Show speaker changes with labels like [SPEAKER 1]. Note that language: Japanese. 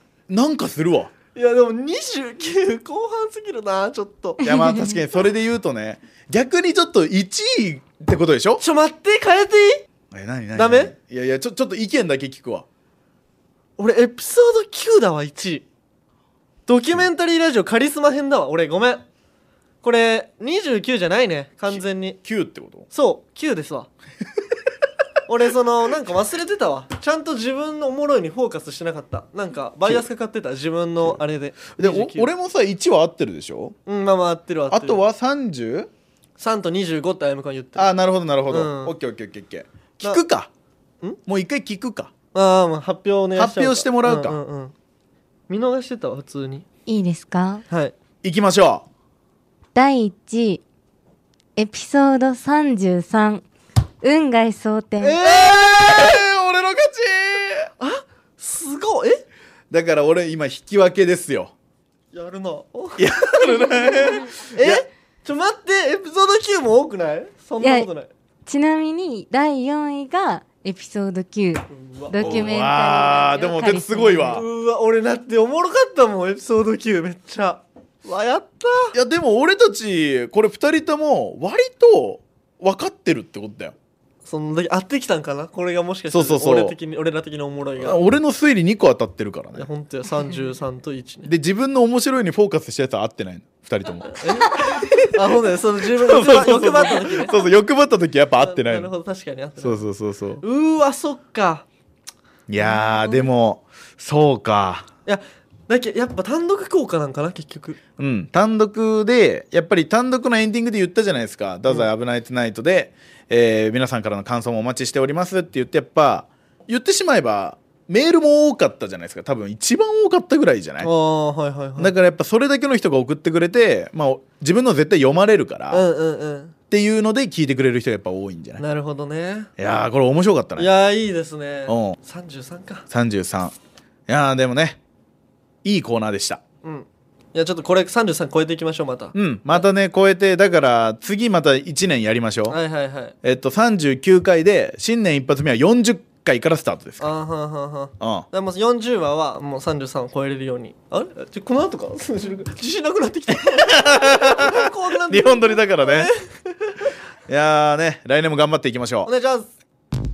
[SPEAKER 1] なんかするわ
[SPEAKER 2] いやでも29後半すぎるなちょっと
[SPEAKER 1] いやまあ確かにそれで言うとね逆にちょっと1位ってことでしょ
[SPEAKER 2] ちょ待って変えていい
[SPEAKER 1] え何何
[SPEAKER 2] ダメ
[SPEAKER 1] 何いやいやちょちょっと意見だけ聞くわ
[SPEAKER 2] 俺エピソード9だわ1位ドキュメンタリーラジオカリスマ編だわ俺ごめんこれ29じゃないね完全に
[SPEAKER 1] 9ってこと
[SPEAKER 2] そう9で すわ俺そのなんか忘れてたわちゃんと自分のおもろいにフォーカスしてなかったなんかバイアスかかってた自分のあれで
[SPEAKER 1] でお
[SPEAKER 2] 29
[SPEAKER 1] 俺もさ1は合ってるでしょ
[SPEAKER 2] うんまあまあ合ってる合って
[SPEAKER 1] あ
[SPEAKER 2] る
[SPEAKER 1] とは 30?
[SPEAKER 2] 3と25ってあやむくん言ってる
[SPEAKER 1] あーなるほどなるほど、
[SPEAKER 2] うん
[SPEAKER 1] オッケーオッケーオッケーオッケー聞くか
[SPEAKER 2] ん
[SPEAKER 1] もう一回聞くか
[SPEAKER 2] ああまあ発表お願いしちゃうか
[SPEAKER 1] 発表してもらうか
[SPEAKER 2] んんん見逃してたわ普通に
[SPEAKER 3] いいですか
[SPEAKER 2] はい
[SPEAKER 1] 行きましょ
[SPEAKER 3] 第1位エピソード33運外蒼
[SPEAKER 1] う
[SPEAKER 3] 天、
[SPEAKER 1] ええー、俺の勝ち
[SPEAKER 2] すごいえ
[SPEAKER 1] だから俺今引き分けですよ
[SPEAKER 2] やるなお
[SPEAKER 1] いや
[SPEAKER 2] えちょ待ってエピソード9も多くないそんなことない
[SPEAKER 3] ちなみに第4位がエピソード9
[SPEAKER 2] うわ
[SPEAKER 3] ドキュメンタリー
[SPEAKER 1] わー
[SPEAKER 3] ラジ
[SPEAKER 1] で
[SPEAKER 3] オ
[SPEAKER 1] も
[SPEAKER 3] カリ
[SPEAKER 1] す
[SPEAKER 3] スマ
[SPEAKER 1] ごいわ
[SPEAKER 2] うわ俺だっておもろかったもんエピソード9めっちゃうわやっ
[SPEAKER 1] い
[SPEAKER 2] た
[SPEAKER 1] やでも俺たちこれ2人とも割と分かってるってことだよ
[SPEAKER 2] そのだけ合ってきたんかなこれがもしかしたら
[SPEAKER 1] そうそうそう
[SPEAKER 2] 俺的に俺ら的なおもろいが
[SPEAKER 1] 俺の推理2個当たってるから
[SPEAKER 2] いや
[SPEAKER 1] ね
[SPEAKER 2] 本当や33と1 ね
[SPEAKER 1] で自分の面白いにフォーカスしたやつは合ってないの2人とも
[SPEAKER 2] あほんとやその自分
[SPEAKER 1] そうそう
[SPEAKER 2] が
[SPEAKER 1] そう
[SPEAKER 2] 欲
[SPEAKER 1] そう
[SPEAKER 2] 張った時ね
[SPEAKER 1] そうそう欲張った時やっぱ合ってない
[SPEAKER 2] なる
[SPEAKER 1] の
[SPEAKER 2] ほど確かに合ってない
[SPEAKER 1] そうそうそうそう
[SPEAKER 2] うーわそっか
[SPEAKER 1] いやーでもそうか
[SPEAKER 2] いやだけやっぱ単独効果なんかな結局
[SPEAKER 1] うん単独でやっぱり単独のエンディングで言ったじゃないですか「太宰危ないトゥナイトで」えー皆さんからの感想もお待ちしております」って言ってやっぱ言ってしまえばメールも多かったじゃないですか多分一番多かったぐらいじゃない
[SPEAKER 2] ああはいはいはい
[SPEAKER 1] だからやっぱそれだけの人が送ってくれて、まあ、自分の絶対読まれるから、
[SPEAKER 2] う
[SPEAKER 1] っ
[SPEAKER 2] んうん
[SPEAKER 1] ていうので聞いてくれる人がやっぱ多いんじゃ
[SPEAKER 2] う
[SPEAKER 1] なんい
[SPEAKER 2] なるほどね
[SPEAKER 1] いやーこれ面白かった
[SPEAKER 2] い
[SPEAKER 1] ね
[SPEAKER 2] やーいいですね
[SPEAKER 1] うん
[SPEAKER 2] 33か
[SPEAKER 1] 33いやーでもねいいコーナーでした
[SPEAKER 2] うんいやちょっとこれ33超えていきましょうまたは
[SPEAKER 1] うんまたね超えてだから次また1年やりましょう、
[SPEAKER 2] いはいはい
[SPEAKER 1] えっと39回で新年一発目は40回からスタートです
[SPEAKER 2] あ
[SPEAKER 1] か
[SPEAKER 2] ーはんはんはん
[SPEAKER 1] らうん
[SPEAKER 2] だからもう40話はもう33を超えれるようにあれちょこの後か 自信なくなってきた 怖くなって
[SPEAKER 1] 日
[SPEAKER 2] きた
[SPEAKER 1] 本撮りだからねいやーね来年も頑張っていきましょ
[SPEAKER 2] お
[SPEAKER 1] う
[SPEAKER 2] 願いしま